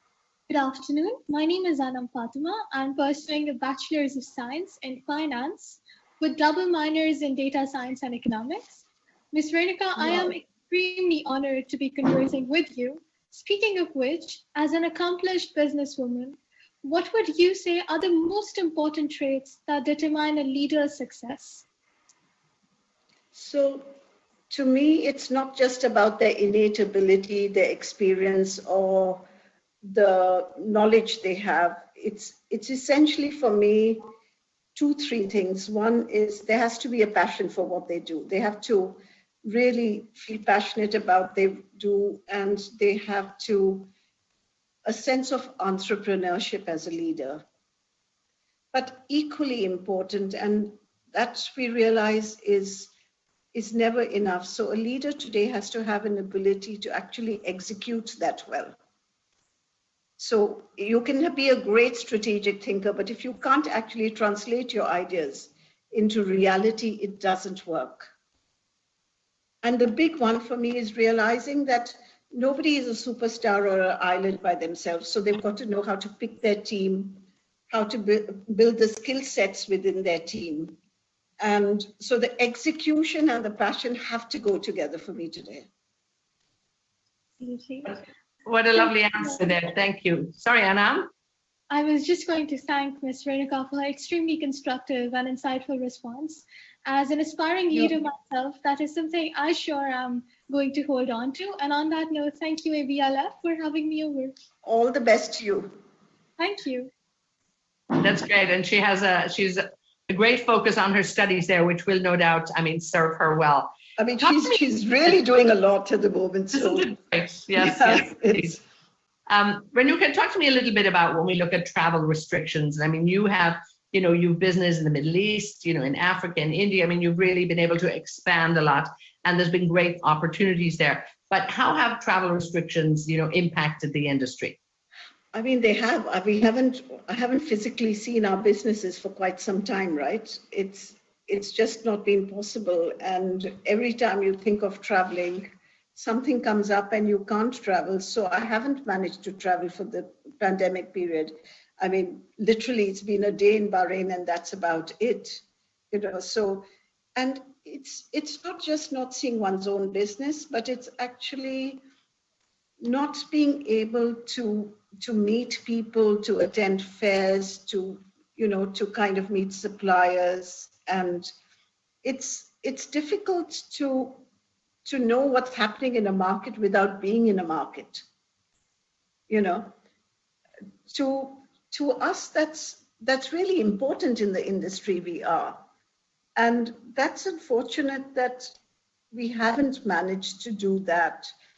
Good afternoon. My name is Anam Fatima. I'm pursuing a Bachelor's of Science in Finance with double minors in Data Science and Economics. Ms. Renika, I am extremely honored to be conversing with you. Speaking of which, as an accomplished businesswoman, what would you say are the most important traits that determine a leader's success? So to me, it's not just about their innate ability, their experience, or the knowledge they have. It's it's essentially for me two, three things. One is there has to be a passion for what they do. They have to really feel passionate about they do, and they have to a sense of entrepreneurship as a leader. But equally important, and that we realize is is never enough. So a leader today has to have an ability to actually execute that well. So you can be a great strategic thinker, but if you can't actually translate your ideas into reality, it doesn't work. And the big one for me is realizing that nobody is a superstar or an island by themselves. So they've got to know how to pick their team, how to bu- build the skill sets within their team. And so the execution and the passion have to go together for me today. Absolutely. What a lovely answer there. Thank you. Sorry, Anam. I was just going to thank Ms. Renika for her extremely constructive and insightful response. As an aspiring Yeah. leader myself, that is something I sure am going to hold on to. And on that note, thank you, ABLF, for having me over. All the best to you. Thank you. That's great. And she has a, she's a great focus on her studies there, which will no doubt, I mean, serve her well. I mean, she's she's really doing a lot at the moment. So Isn't it great? Yes, Yeah, yes. indeed. it's- Um, Renuka, talk to me a little bit about when we look at travel restrictions. I mean, you have, you know, you've business in the Middle East, you know, in Africa and India. I mean, you've really been able to expand a lot and there's been great opportunities there. But how have travel restrictions, you know, impacted the industry? I mean, they have. uh, We haven't. I haven't physically seen our businesses for quite some time, right? It's it's just not been possible. And every time you think of traveling, something comes up and you can't travel. So I haven't managed to travel for the pandemic period. I mean, literally, it's been a day in Bahrain, and that's about it. You know. So, and it's it's not just not seeing one's own business, but it's actually not being able to to meet people to attend fairs to you know to kind of meet suppliers. And it's it's difficult to to know what's happening in a market without being in a market you know. To to us that's that's really important in the industry we are and that's unfortunate that we haven't managed to do that